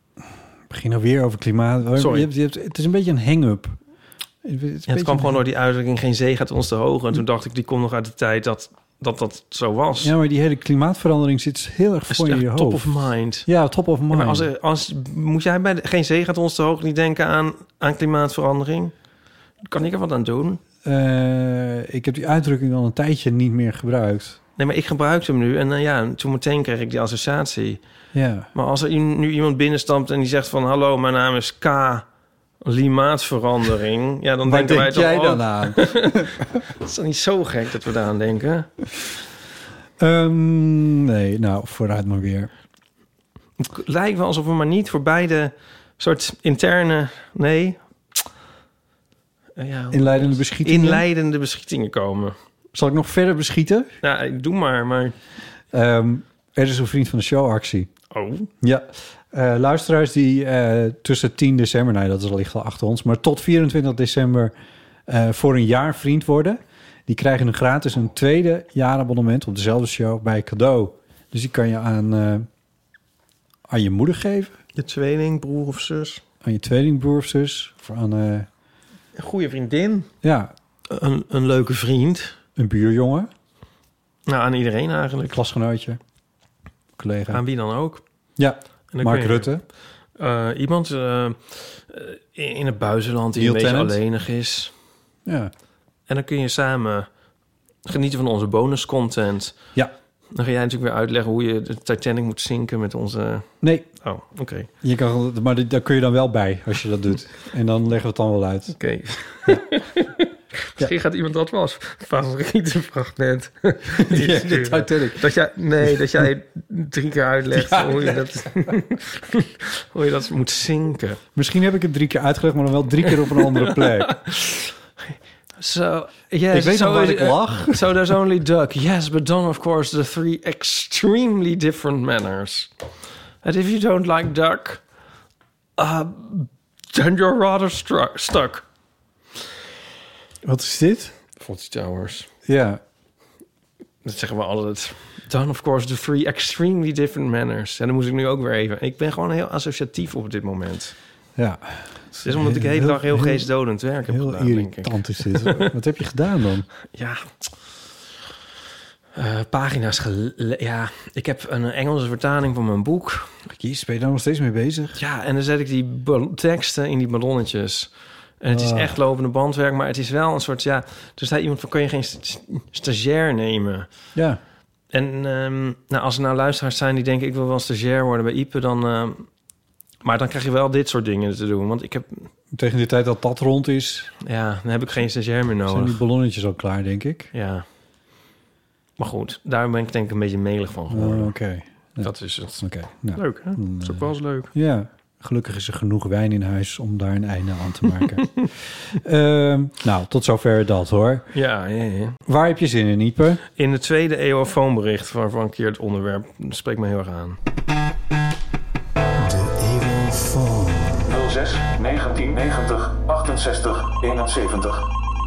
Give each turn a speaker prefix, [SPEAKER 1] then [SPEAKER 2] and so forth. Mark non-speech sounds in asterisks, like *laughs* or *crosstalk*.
[SPEAKER 1] Ik begin alweer over klimaat.
[SPEAKER 2] Sorry.
[SPEAKER 1] Je hebt, je hebt, het is een beetje een hang-up. Het, is een
[SPEAKER 2] Ja, het
[SPEAKER 1] beetje
[SPEAKER 2] kwam
[SPEAKER 1] een-
[SPEAKER 2] gewoon door die uitdrukking, geen zee gaat ons te hoog. En toen dacht ik, die komt nog uit de tijd dat dat, dat zo was.
[SPEAKER 1] Ja, maar die hele klimaatverandering zit dus heel erg
[SPEAKER 2] Dat is
[SPEAKER 1] voor in
[SPEAKER 2] echt
[SPEAKER 1] je hoofd.
[SPEAKER 2] top of mind.
[SPEAKER 1] Ja, top of mind.
[SPEAKER 2] Ja, maar als, er- als, moet jij bij de- geen zee gaat ons te hoog niet denken aan, aan klimaatverandering? Kan ik er wat aan doen?
[SPEAKER 1] Eh, ik heb die uitdrukking al een tijdje niet meer gebruikt.
[SPEAKER 2] Nee, maar ik gebruik hem nu. En nou ja, toen meteen kreeg ik die associatie.
[SPEAKER 1] Ja.
[SPEAKER 2] Maar als er i- nu iemand binnenstamt en die zegt van... Hallo, mijn naam is K. Klimaatverandering. Ja, dan
[SPEAKER 1] Waar
[SPEAKER 2] denken wij
[SPEAKER 1] denk
[SPEAKER 2] toch...
[SPEAKER 1] jij
[SPEAKER 2] oh,
[SPEAKER 1] dan
[SPEAKER 2] *laughs*
[SPEAKER 1] aan?
[SPEAKER 2] Het is dan niet zo gek dat we daaraan denken.
[SPEAKER 1] Ehm, nee, nou, vooruit maar weer.
[SPEAKER 2] Het k- lijkt wel alsof we maar niet voorbij de soort interne... Nee. Eh, Ja, hoe-
[SPEAKER 1] Inleidende beschietingen.
[SPEAKER 2] inleidende beschietingen komen.
[SPEAKER 1] Zal ik nog verder beschieten?
[SPEAKER 2] Nou, doe maar, maar...
[SPEAKER 1] Ehm, er is een vriend van de show actie.
[SPEAKER 2] Oh.
[SPEAKER 1] Ja, Eh, luisteraars die eh, tussen 10 december, nou dat is ligt al achter ons, maar tot 24 december eh, voor een jaar vriend worden, die krijgen een gratis een tweede jaarabonnement op dezelfde show bij cadeau. Dus die kan je aan, eh, aan je moeder geven,
[SPEAKER 2] Je tweeling, broer of zus.
[SPEAKER 1] aan je tweelingbroer of zus, of aan eh,
[SPEAKER 2] Een goede vriendin.
[SPEAKER 1] ja,
[SPEAKER 2] Een, een leuke vriend.
[SPEAKER 1] een buurjongen,
[SPEAKER 2] Nou, aan iedereen eigenlijk.
[SPEAKER 1] klasgenootje, collega.
[SPEAKER 2] Aan wie dan ook.
[SPEAKER 1] ja,
[SPEAKER 2] En dan
[SPEAKER 1] Mark
[SPEAKER 2] kun je-
[SPEAKER 1] Rutte.
[SPEAKER 2] Eh, iemand eh, eh, in in het buitenland die
[SPEAKER 1] Neil
[SPEAKER 2] een beetje
[SPEAKER 1] Tennant.
[SPEAKER 2] alleenig is.
[SPEAKER 1] Ja.
[SPEAKER 2] En dan kun je samen genieten van onze bonuscontent.
[SPEAKER 1] Ja.
[SPEAKER 2] Dan ga jij natuurlijk weer uitleggen hoe je de Titanic moet zinken met onze...
[SPEAKER 1] Nee,
[SPEAKER 2] Oh, oké. Oké.
[SPEAKER 1] je kan, maar daar kun je dan wel bij als je dat doet. En dan leggen we het dan wel uit.
[SPEAKER 2] Misschien gaat iemand dat was. Favoriete fragment.
[SPEAKER 1] *laughs* Ja, de Titanic.
[SPEAKER 2] Dat jij, nee, dat jij drie keer uitlegt
[SPEAKER 1] Ja,
[SPEAKER 2] hoe, je dat, *laughs* hoe je dat moet zinken.
[SPEAKER 1] Misschien heb ik het drie keer uitgelegd, maar dan wel drie keer op een
[SPEAKER 2] *laughs*
[SPEAKER 1] andere plek.
[SPEAKER 2] So, yes,
[SPEAKER 1] Ik weet
[SPEAKER 2] so
[SPEAKER 1] nog waar
[SPEAKER 2] is-
[SPEAKER 1] ik lag.
[SPEAKER 2] So there's only duck. Yes, but done, of course, the three extremely different manners. And if you don't like duck, uh, then you're rather stru- stuck.
[SPEAKER 1] Wat is dit?
[SPEAKER 2] Fawlty Towers.
[SPEAKER 1] Ja,
[SPEAKER 2] Dat zeggen we altijd. Done, of course, the three extremely different manners. En dan moet ik nu ook weer even. Ik ben gewoon heel associatief op dit moment.
[SPEAKER 1] ja.
[SPEAKER 2] Het is omdat ik de hele dag heel geestdodend werk heb
[SPEAKER 1] Heel
[SPEAKER 2] gedaan, denk ik.
[SPEAKER 1] irritant is dit. Wat heb je gedaan dan?
[SPEAKER 2] *laughs* Ja. Eh, pagina's gele- Ja, ik heb een Engelse vertaling van mijn boek.
[SPEAKER 1] Jezus, ben je daar nog steeds mee bezig?
[SPEAKER 2] Ja, en dan zet ik die bal- teksten in die ballonnetjes. En het is
[SPEAKER 1] Ah.
[SPEAKER 2] echt lopende bandwerk, maar het is wel een soort... Ja, er zei iemand van, kun je geen st- stagiair nemen?
[SPEAKER 1] Ja.
[SPEAKER 2] En ehm, nou, als er nou luisteraars zijn die denken... ik wil wel stagiair worden bij Ipe, dan... ehm, maar dan krijg je wel dit soort dingen te doen. Want ik heb...
[SPEAKER 1] Tegen de tijd dat dat rond is,
[SPEAKER 2] Ja, dan heb ik geen stagiair meer
[SPEAKER 1] zijn
[SPEAKER 2] nodig.
[SPEAKER 1] die ballonnetjes al klaar, denk ik.
[SPEAKER 2] Ja. Maar goed, daar ben ik denk ik een beetje melig van
[SPEAKER 1] Oh,
[SPEAKER 2] geworden.
[SPEAKER 1] Oké.
[SPEAKER 2] Dat is het.
[SPEAKER 1] Oké. Nou,
[SPEAKER 2] Leuk, hè? Dat is ook wel eens leuk.
[SPEAKER 1] ja. Gelukkig is er genoeg wijn in huis om daar een einde aan te
[SPEAKER 3] *laughs*
[SPEAKER 1] maken. Ehm, nou, tot zover dat hoor.
[SPEAKER 2] Ja, ja, ja.
[SPEAKER 1] Waar heb je zin in, Ipe?
[SPEAKER 2] In de tweede eeuwfoonbericht waarvan een keer het onderwerp spreekt me heel erg aan.
[SPEAKER 4] 06 1990 68 71.